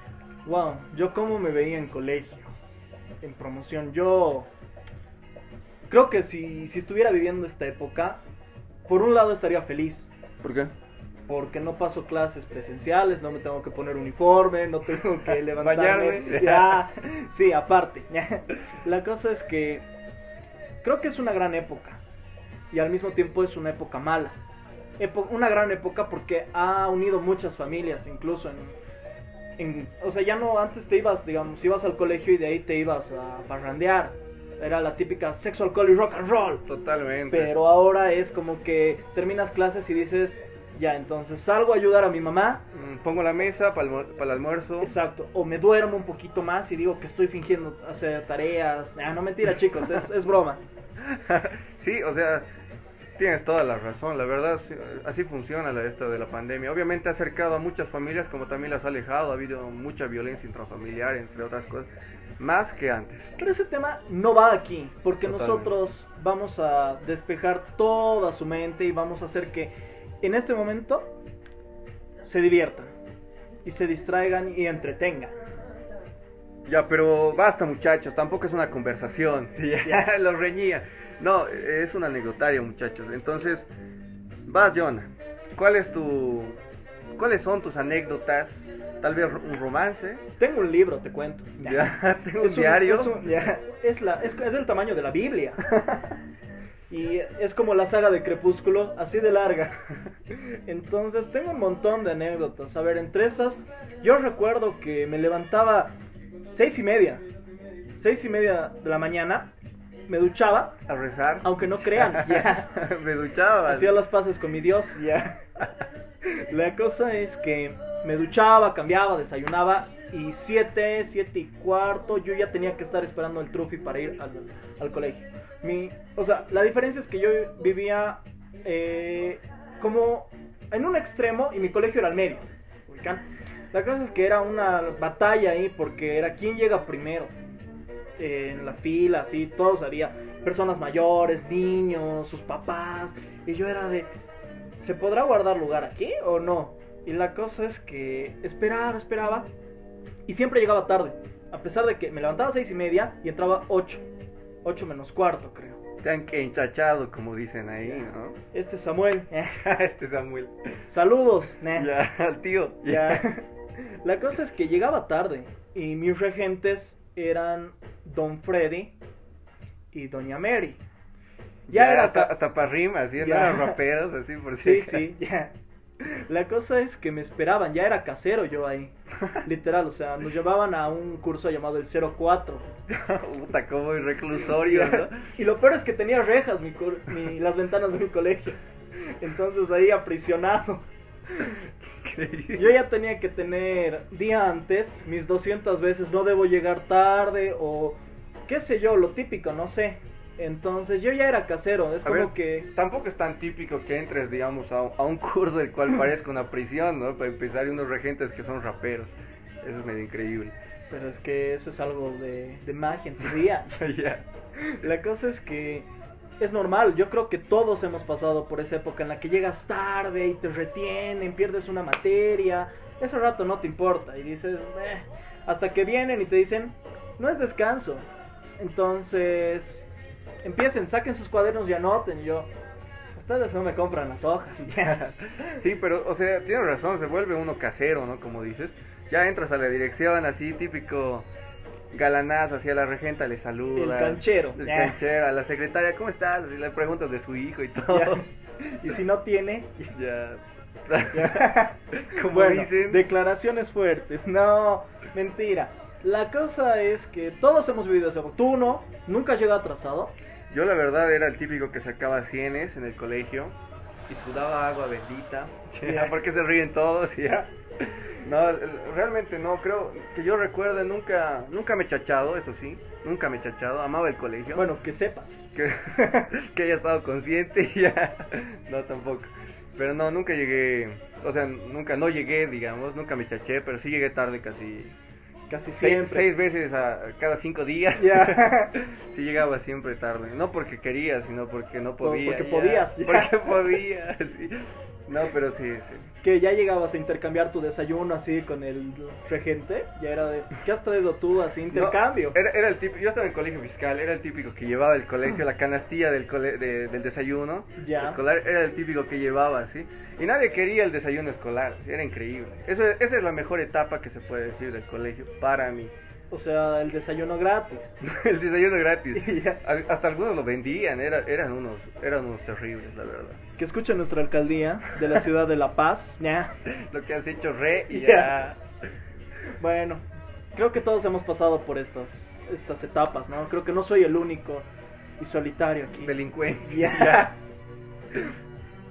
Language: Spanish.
Wow, yo cómo me veía en colegio, en promoción. Yo creo que si, si estuviera viviendo esta época, por un lado estaría feliz, ¿Por qué? porque no paso clases presenciales, no me tengo que poner uniforme, no tengo que levantarme. Bañarme. ya, sí, aparte. La cosa es que creo que es una gran época y al mismo tiempo es una época mala. Epo- una gran época porque ha unido muchas familias, incluso en, en- O sea, ya no antes te ibas, digamos, ibas al colegio y de ahí te ibas a parrandear. Era la típica sexo, alcohol y rock and roll. Totalmente. Pero ahora es como que terminas clases y dices, ya, entonces salgo a ayudar a mi mamá. Mm, Pongo la mesa para el, almuerzo. Exacto. O me duermo un poquito más y digo que estoy fingiendo hacer tareas. Ah, no mentira, chicos, es, es broma. Sí, o sea, tienes toda la razón. La verdad, sí, así funciona la esta de la pandemia. Obviamente ha acercado a muchas familias, como también las ha alejado. Ha habido mucha violencia intrafamiliar, entre otras cosas. Más que antes. Pero ese tema no va aquí, porque Totalmente. nosotros vamos a despejar toda su mente y vamos a hacer que en este momento se diviertan y se distraigan y entretengan. Ya, pero basta muchachos, tampoco es una conversación. Ya, los reñía. No, es un anecdotario muchachos. Entonces, vas Jonah, ¿cuál es tu... ¿Cuáles son tus anécdotas? Tal vez un romance. Tengo un libro, te cuento. Ya, tengo un Es un- diario. es, un- ya, es la, es, es del tamaño de la Biblia. Y es como la saga de Crepúsculo, así de larga. Entonces tengo un montón de anécdotas. A ver, entre esas, yo recuerdo que me levantaba seis y media. Seis y media de la mañana, me duchaba, A rezar. aunque no crean. ya. Me duchaba. Hacía las paces con mi Dios. La cosa es que me duchaba, cambiaba, desayunaba y 7, 7 y cuarto yo ya tenía que estar esperando el trufi para ir al, al colegio. Mi, o sea, la diferencia es que yo vivía eh, como en un extremo y mi colegio era al medio. ubican. La cosa es que era una batalla ahí porque era quién llega primero. eh, en la fila, así, todos había personas mayores, niños, sus papás, y yo era de, ¿se podrá guardar lugar aquí o no? Y la cosa es que esperaba, esperaba, y siempre llegaba tarde, a pesar de que me levantaba a seis y media y entraba ocho, ocho menos cuarto creo. Te han enchachado, como dicen ahí, ¿no? Este es Samuel, este Samuel. saludos, Nah. Ya, al tío. Ya. La cosa es que llegaba tarde y mis regentes eran Don Freddy y Doña Mary. Ya, era hasta, ta- hasta para rimas, ¿sí? Ya. Andaban raperos, así por si Sí, acaso. sí, ya. La cosa es que me esperaban, ya era casero yo ahí. Literal, o sea, nos llevaban a un curso llamado el 04. Puta, como reclusorio, ¿no? Y lo peor es que tenía rejas mi cor- mi- las ventanas de mi colegio. Entonces ahí aprisionado. Yo ya tenía que tener día antes mis 200 veces, no debo llegar tarde o qué sé yo, lo típico, no sé. Entonces yo ya era casero, es A como ver. que... Tampoco es tan típico que entres, digamos, a, a un curso del cual parezca una prisión, ¿no? Para empezar, y unos regentes que son raperos. Eso es medio increíble. Pero es que eso es algo de, de magia en tu día. Ya. La cosa es que es normal, yo creo que todos hemos pasado por esa época en la que llegas tarde y te retienen, pierdes una materia, ese rato no te importa y dices, "Meh", hasta que vienen y te dicen, no es descanso. Entonces, empiecen, saquen sus cuadernos y anoten. Y yo, ustedes no me compran las hojas. Sí, pero, o sea, tienes razón, se vuelve uno casero, ¿no? Como dices. Ya entras a la dirección, así, típico galanazo, así a la regenta le El saludas. canchero. El ya, canchero, a la secretaria, ¿cómo estás? Y le preguntas de su hijo y todo. ya. Y si no tiene, Ya. Como Bueno, dicen. declaraciones fuertes. No, mentira. La cosa es que todos hemos vivido ese Tú no, nunca has llegado atrasado. Yo la verdad era el típico que sacaba cienes en el colegio y sudaba agua bendita. Ya, ¿Por qué se ríen todos? Ya. No, realmente no, creo que yo recuerde nunca, nunca me he chachado, eso sí, nunca me he chachado, amaba el colegio. Bueno, que sepas. que, que haya estado consciente ya. No, tampoco. Pero no, nunca llegué, o sea, nunca, no llegué, digamos, nunca me chaché, pero sí llegué tarde casi Casi seis, siempre. seis veces a cada cinco días. Ya. Sí llegaba siempre tarde, no porque quería, sino porque no podía. porque ya. podías, ya. Porque podía, sí. No, pero sí, sí. que ya llegabas a intercambiar tu desayuno así con el regente. Ya era de, ¿qué has traído tú así? Intercambio. Era, era el típico, yo estaba en colegio fiscal, era el típico que llevaba el colegio, la canastilla del, cole- de- del desayuno Ya. escolar, era el típico que llevaba, ¿sí? Y nadie quería el desayuno escolar, era increíble. Eso, esa es la mejor etapa que se puede decir del colegio, para mí. O sea, el desayuno gratis. El desayuno gratis. Y ya. Al- Hasta algunos lo vendían, era- eran, unos, eran unos terribles, la verdad. Que escucha nuestra alcaldía de la ciudad de La Paz. Ya. Lo que has hecho re y Ya. ya. Bueno, creo que todos hemos pasado por estas, estas etapas, ¿no? Creo que no soy el único y solitario aquí. Delincuente. Ya.